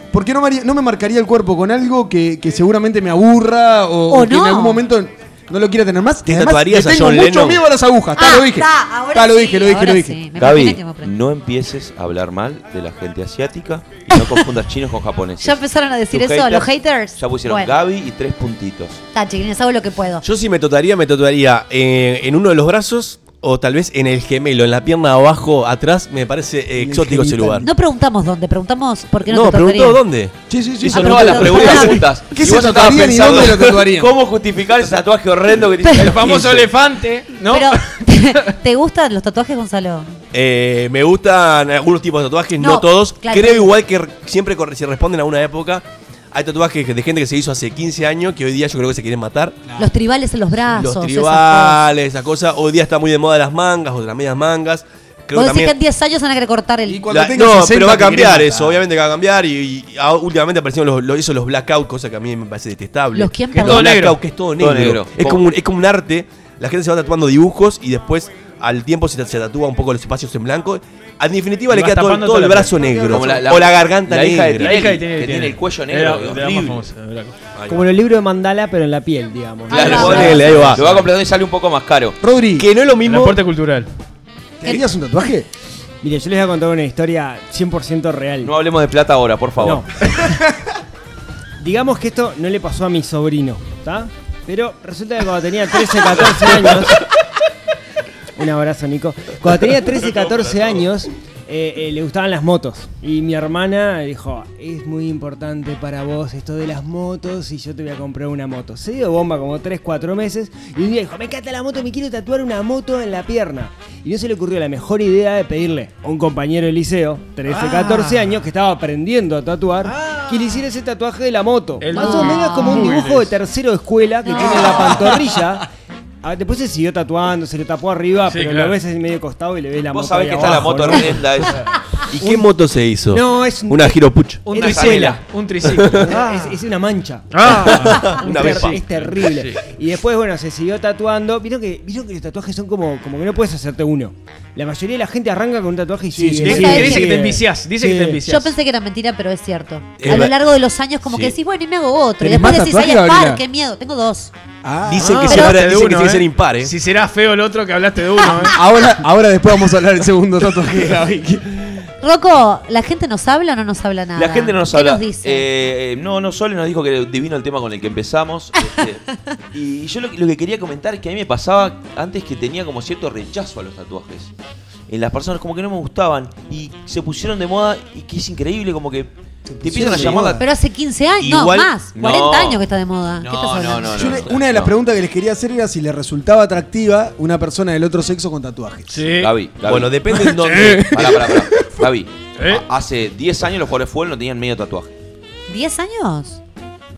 Porque no me, haría- no me marcaría el cuerpo con algo que, que seguramente me aburra o, O o que en no. algún momento no lo quiera tener más. ¿Te Y además, tatuarías le a tengo John mucho Lennon? miedo a las agujas. Ah, Ta, lo dije. ta, ahora Ta, lo sí, dije, lo dije, ahora lo dije. sí. Me imaginé Gaby, que me aprendí. no empieces a hablar mal de la gente asiática y no confundas chinos con japoneses. Ya empezaron a decir Tus eso, los haters. Ya pusieron Bueno. Gaby y tres puntitos. Ta, chiquilines, hago lo que puedo. Yo si me tatuaría, me tatuaría eh, en uno de los brazos o tal vez en el gemelo, en la pierna abajo, atrás. Me parece el exótico ese genital. lugar. No preguntamos dónde, preguntamos por qué no, te preguntó tatuarías. dónde. Sí, sí, sí. Hizo Ah, todas pero- las preguntas pará. juntas. ¿Qué Y se vos estabas tatuarían y pensando, dónde lo tatuarían? ¿Cómo justificar ese tatuaje horrendo que te hiciste a El los famoso 15? elefante, ¿no? Pero, ¿te gustan los tatuajes, Gonzalo? Eh, me gustan algunos tipos de tatuajes, no, No, todos. claro. Creo igual que re- siempre corre- se responden a una época. Hay tatuajes de gente que se hizo hace 15 años que hoy día yo creo que se quieren matar. Los tribales en los brazos. Los esas tribales, esas cosas. Hoy día está muy de moda las mangas o las medias mangas. cosas. Creo Vos que decís que en también. 10 años van a querer cortar el... Y cuando la- tenga no, 60 pero va a te querés cambiar matar. eso, obviamente que va a cambiar. Y, y a- últimamente aparecieron los, los, esos, los blackout, cosa que a mí me parece detestable. ¿Los quién, Que es perdón? blackout, negro. que es todo negro. Todo negro. Es, como un, es como un arte. La gente se va tatuando dibujos y después al tiempo se, se tatúa un poco los espacios en blanco. En definitiva, Y le vas queda todo, tapando todo el toda la brazo negro. Como la- la- o la garganta la hija negra. de La hija que que tiene, tiene el cuello negro, Era- era horrible. más famosa, era la- Como los libros de mandala, pero en la piel, digamos. Ah, Claro, va, ponele, va. ahí va. Lo va comprando y sale un poco más caro. Rodri, Que no es lo El mismo. aporte cultural. ¿te harías un tatuaje? Mire, yo les voy a contar una historia 100% real. No hablemos de plata ahora, por favor. No. Digamos que esto no le pasó a mi sobrino, ¿está? Pero resulta que cuando tenía 13, 14 años. Un abrazo, Nico. Cuando tenía 13, 14 años, eh, eh, le gustaban las motos. Y mi hermana dijo: Es muy importante para vos esto de las motos y yo te voy a comprar una moto. Se dio bomba como 3, 4 meses. Y un día dijo: Me encanta la moto, me quiero tatuar una moto en la pierna. Y no se le ocurrió la mejor idea de pedirle a un compañero del liceo, 13, 14 años, que estaba aprendiendo a tatuar, que le hiciera ese tatuaje de la moto. El Más o Bull. menos como un Bull dibujo de es. tercero de escuela que tiene en la pantorrilla. Ah, Después se siguió tatuando, se le tapó arriba, Sí, pero claro. lo ves así medio costado y le ves la moto. Vos sabés ahí que está la abajo, ¿eh? moto ¿no? horrenda esa. ¿Y qué moto se hizo? No, es un- una Giro Puch. Un Era triciclo. escuela. Un triciclo. Es, es una mancha. Ah, Es ter- es terrible. Y después, bueno, se siguió tatuando. Vieron que, vieron que los tatuajes son como, como que no puedes hacerte uno. La mayoría de la gente arranca con un tatuaje y sigue. sí, sí, sí. Dice- sigue, Dice que sigue. te enviciás. Dice que Sí. te Yo enviciás. pensé que era mentira, pero es cierto. Es a lo ver- largo de los años, como Eh, Sí. que decís, bueno, y me hago otro. Y ¿Tenés después más decís, ay, tatuajes, es par, Gabriela? qué miedo. Tengo dos. Ah, Dicen que pero- se van a- Hablaste de dicen que uno, se ¿eh? dicen impar, ¿eh? Si será feo el otro que hablaste de uno, ¿eh? ahora, ahora después vamos a hablar del segundo tatuaje, Gaby. Rocco, ¿la gente nos habla o no nos habla nada? La gente no nos ¿Qué habla. nos dice? Eh, eh, no, no, Sole nos dijo que era divino el tema con el que empezamos. este, y yo lo, que- lo que quería comentar es que a mí me pasaba antes que tenía como cierto rechazo a los tatuajes. En las personas como que no me gustaban y se pusieron de moda y que es increíble como que te empiezan a de llamar la... pero hace 15 años, Igual- no, más. no. 40 años que está de moda. ¿Qué No, estás hablando? no, no, Yo le- una de las no. preguntas que les quería hacer era si les resultaba atractiva una persona del otro sexo con tatuajes. Sí. Gaby, Gaby. Bueno, depende de dónde. Pará, pará, pará. Gaby, ¿Eh? a- hace 10 años los jugadores de fútbol no tenían medio tatuaje. ¿10 años?